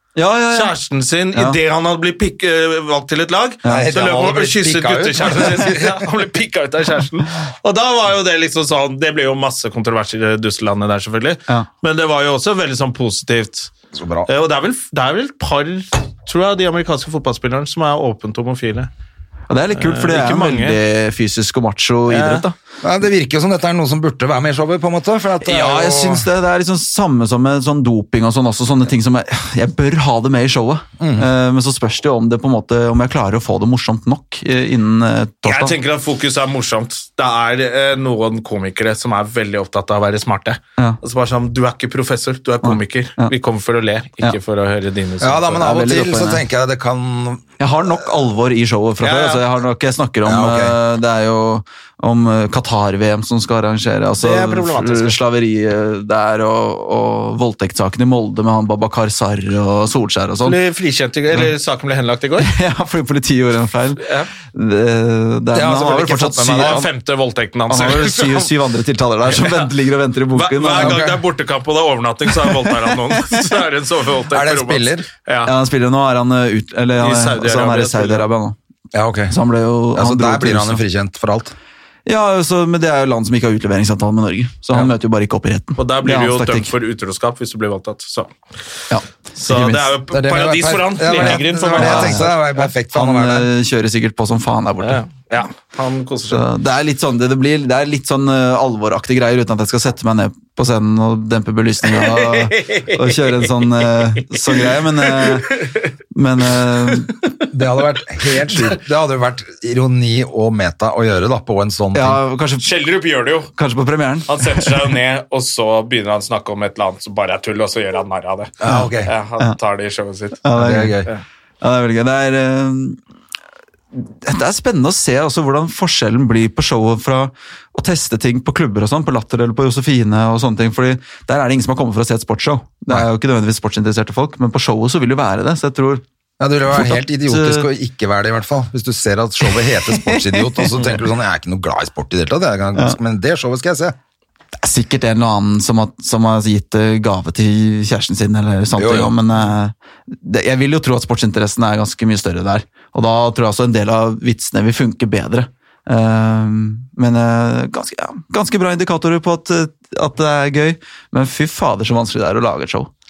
Ja, ja, ja. kjæresten sin Ja. idet han hadde blitt pikk, øh, valgt til et lag. Nei, så han hadde løp han og blitt kysset pikka ut. guttekjæresten sin. Ja, han ble pikka ut av kjæresten. Og da var jo det liksom sånn Det ble jo masse kontroverser i det dusselandet der, selvfølgelig. Ja. Men det var jo også veldig sånn positivt. Så bra. Eh, Og det er vel, det er vel et par, tror jeg, av de amerikanske fotballspillerne som er åpent homofile. Og det er litt kult, for det Ikke er jo mange. veldig fysisk og macho Ja. idrett. da. Nei, det virker jo som dette er noe som burde være med i showet, på en måte. For at eh, det er Ja, jeg jo- syns det. Det er liksom samme som med sånn doping og sånn også. Sånne ting som jeg, jeg bør ha det med i showet. Mhm. Eh, Men så spørs det jo om det på en måte Om jeg klarer å få det morsomt nok eh, innen eh, Jeg torsdag. tenker at fokus er morsomt. Det er eh, noen komikere som er veldig opptatt av å være smarte. Ja. Og så bare sånn, Du er ikke professor, du er komiker. Ja. Vi kommer for å le, ikke Ja. for å høre dine Ja da, men Det er av og veldig til godt så poeng, ja. tenker jeg det kan Jeg har nok alvor i showet fra Ja, før. ja. Altså jeg, har nok, jeg snakker om Ja, ok. eh, Det er jo om eh, Qatar-VM som skal arrangere. Altså, Det er problematisk. f- Slaveriet der og, og voldtektssaken i Molde med han Babakar Sarr og Solskjær og sånn. Ble frikjent i går, eller saken ble henlagt i går. Ja, fordi politiet gjorde en feil. Det, det, har jeg men han har selvfølgelig vel ikke fortsatt fått med syv, meg, da. Det var han, femte voldtekten hans. han har vel syv, syv andre tiltaler der som venter, ligger og venter i Hver, boken. hver og- gang det er bortekamp og det er overnatting, så er voldtar han noen. Så er det en sovevoldtekt. Er det en på rommet hans. spiller? Ja, han spiller nå, er han eh, ut, I eller, han, Saudi-Arabia er- altså, han er i spiller. Saudi-Arabia nå. Ja, ok. Så han ble jo Ja, så dro der til blir han Russland. jo frikjent for alt. Ja, så, men det er jo land som ikke har utleveringsavtale med Norge. Så han møter jo bare ikke opp i retten. Og der Det blir er du jo hans dømt taktikk. for utroskap hvis du blir voldtatt. Så, Ja. så Ikke minst. det er jo Det er det- paradis for han. Ja, det var det- Legegrunn det for var det jeg meg. tenkte. Det var perfekt for han Han å være der. eh, kjører sikkert på som faen der borte. Ja, ja. han koser Så seg. Det er litt sånn, det, det blir, det er litt sånn eh, alvoraktige greier uten at jeg skal sette meg ned på scenen og dempe belysninga og, og kjøre en sånn, eh, sånn greie, men, eh, men eh, Det hadde vært helt sjukt. Det hadde jo vært ironi og meta å gjøre da, på en sånn ja, ting. kanskje, Schjelderup gjør det jo. kanskje på premieren. Han setter seg jo ned, og så begynner han å snakke om et eller annet som bare er tull, og så gjør han narr av det. Ja, ok. Ja, han tar det i showet sitt. Ja, Det er gøy. gøy. Ja, det er veldig gøy. Det er, eh, det er spennende å se også hvordan forskjellen blir på showet fra å teste ting på klubber og sånn, på Latter eller på Josefine og sånne ting, fordi der er det ingen som har kommet for å se et sportsshow. Det er jo ikke nødvendigvis sportsinteresserte folk, men på showet så vil det jo være det, så jeg tror Ja, det ville Fort vært at, helt idiotisk eh, å ikke være det, i hvert fall. Hvis du ser at showet heter Sportsidiot, og så tenker du sånn Jeg er ikke noe glad i sport i det hele tatt, jeg kan- men det showet skal jeg se. det er sikkert en eller annen som har, som har gitt eh, gave til kjæresten sin eller sånne Jo, ting, jo. også, men eh, det, jeg vil jo tro at sportsinteressen er ganske mye større der, og da tror jeg også en del av vitsene vil funke bedre. Eh, men eh, ganske, ja, ganske bra indikatorer på at, eh, at det er gøy, men fy fader så vanskelig det er å lage et show.